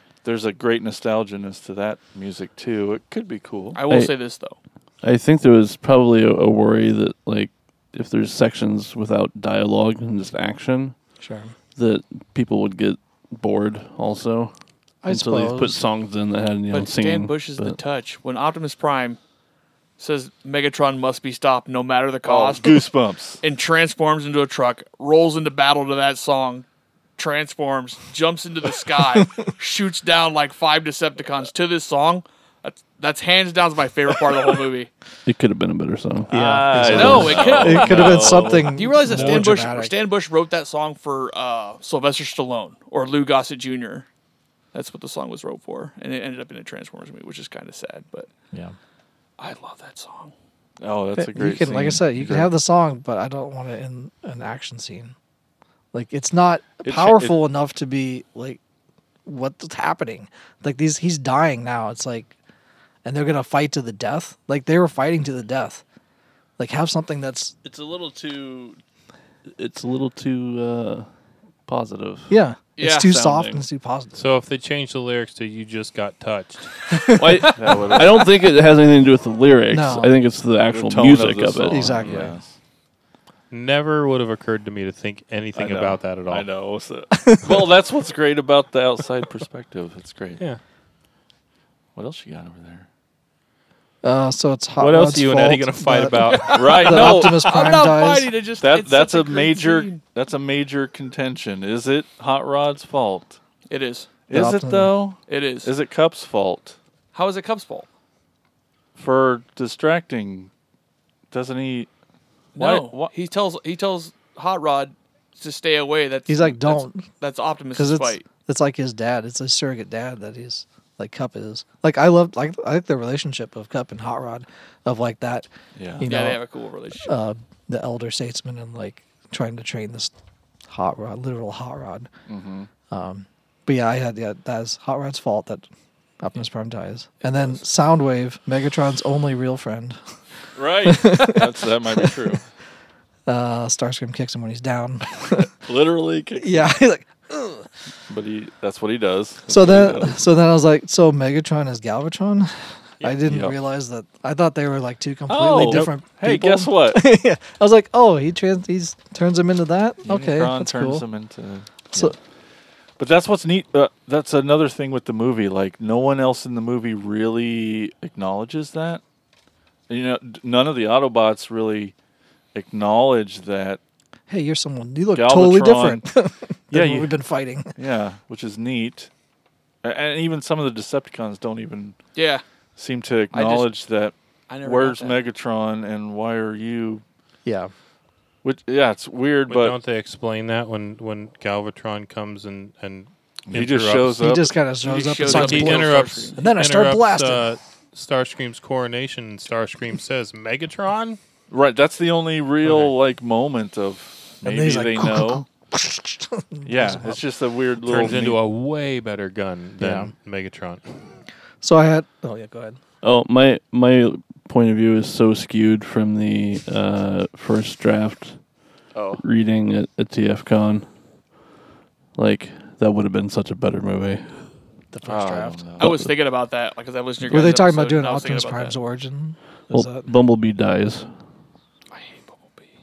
There's a great nostalginess to that music, too. It could be cool. I will I- say this though. I think there was probably a, a worry that like if there's sections without dialogue and just action, Sure. that people would get bored also. I and so they put suppose. songs in that had you know But singing. Dan Bush is the but- touch. When Optimus Prime says Megatron must be stopped no matter the Oh, cost, goosebumps. and transforms into a truck, rolls into battle to that song, transforms, jumps into the sky, shoots down like five Decepticons to this song. That's, that's hands down my favorite part of the whole movie. it could have been a better song. I No, it could. It could have been something. Do you realize that more Stan Bush, dramatic. Stan Bush wrote that song for uh, Sylvester Stallone or Lou Gossett Jr.? That's what the song was wrote for, and it ended up in a Transformers movie, which is kind of sad. But Yeah. I love that song. Oh, that's a great you can, like I scene. said, you can Great. have the song, but I don't want it in an action scene. Like it's not it- powerful enough to be like what's happening. Like these, he's dying now. It's like, and they're gonna fight to the death. Like they were fighting to the death. Like have something that's It's a little too. It's a little too uh, positive. yeah. Yeah. it's too soft Sounding. and it's too positive. So if they change the lyrics to "You just got touched," Why- I don't think it has anything to do with the lyrics. No. I think it's the The actual tone music the of, song, it. Exactly. yes. never would have occurred to me to think anything I know. about that at all. I know. so- well, that's what's great about the outside perspective. It's great. Yeah. What else you got over there? Uh, so it's hot. What else Rod's are you and Eddie fault gonna fight that about? Right. The no, Optimus Prime I'm not dies. fighting. It just that it's that's such a, great major scene. that's a major contention. Is it Hot Rod's fault? It is. The Is it Optimus. though? It is. Is it Cup's fault How is it Cubs' fault? for distracting? Doesn't he? No, Why- why- he tells he tells Hot Rod to stay away. That's He's like, that's- "Don't." That's, because Optimus' it's fight. it's like his dad. It's a surrogate dad that he's like Cup is. Like I love like I like the relationship of Cup and Hot Rod, of like that. Yeah. You know, Yeah, they have a cool relationship. uh, the elder statesman and like trying to train this hot rod, literal hot rod. Um, but yeah, I had yeah, that's Hot Rod's fault that Optimus Prime dies, and then Soundwave, Megatron's only real friend, Right. that's that might be true. uh, Starscream kicks him when he's down. Literally, kick- yeah, he's like but he that's what he does. That's so what he then does. so then I was like, so Megatron is Galvatron. I didn't Yep. realize that. I thought they were like two completely oh, different. hey, people. guess what? yeah, I was like, oh, he trans, he's turns him into that. okay, Unicron that's turns cool. him into So But that's what's neat. Uh, that's another thing with the movie. Like no one else in the movie really acknowledges that. You know, d- none of the Autobots really acknowledge that. hey, you're someone. You look totally Galvatron- different. than Yeah, yeah, you- we've been fighting. Yeah, which is neat. A- And even some of the Decepticons don't even yeah, seem to acknowledge that. I never. got Where's that. Megatron and why are you? Yeah, Which yeah, it's weird, But, but, don't they explain that when when Galvatron comes and and he just interrupts- shows up. he just kind of shows just up and shows starts up. he blowing- interrupts. And then I start interrupts, blasting. Uh, Starscream's coronation. And Starscream says, "Megatron." right, that's the only real Okay. like moment of And maybe he's like, they know. blows Yeah, him it's up. just a weird little Turns into neat- a way better gun than Megatron. So I had. Oh yeah, go ahead. Oh, my my point of view is so skewed from the uh, first draft Oh. reading at, at TFCon. Like that would have been such a better movie. The first I draft. don't know. I Oh, was thinking about that because I listened to your Were they guys' talking about episode, doing and I was thinking Optimus about Prime's origin? Well, Was that Bumblebee dies. that. I hate Bumblebee.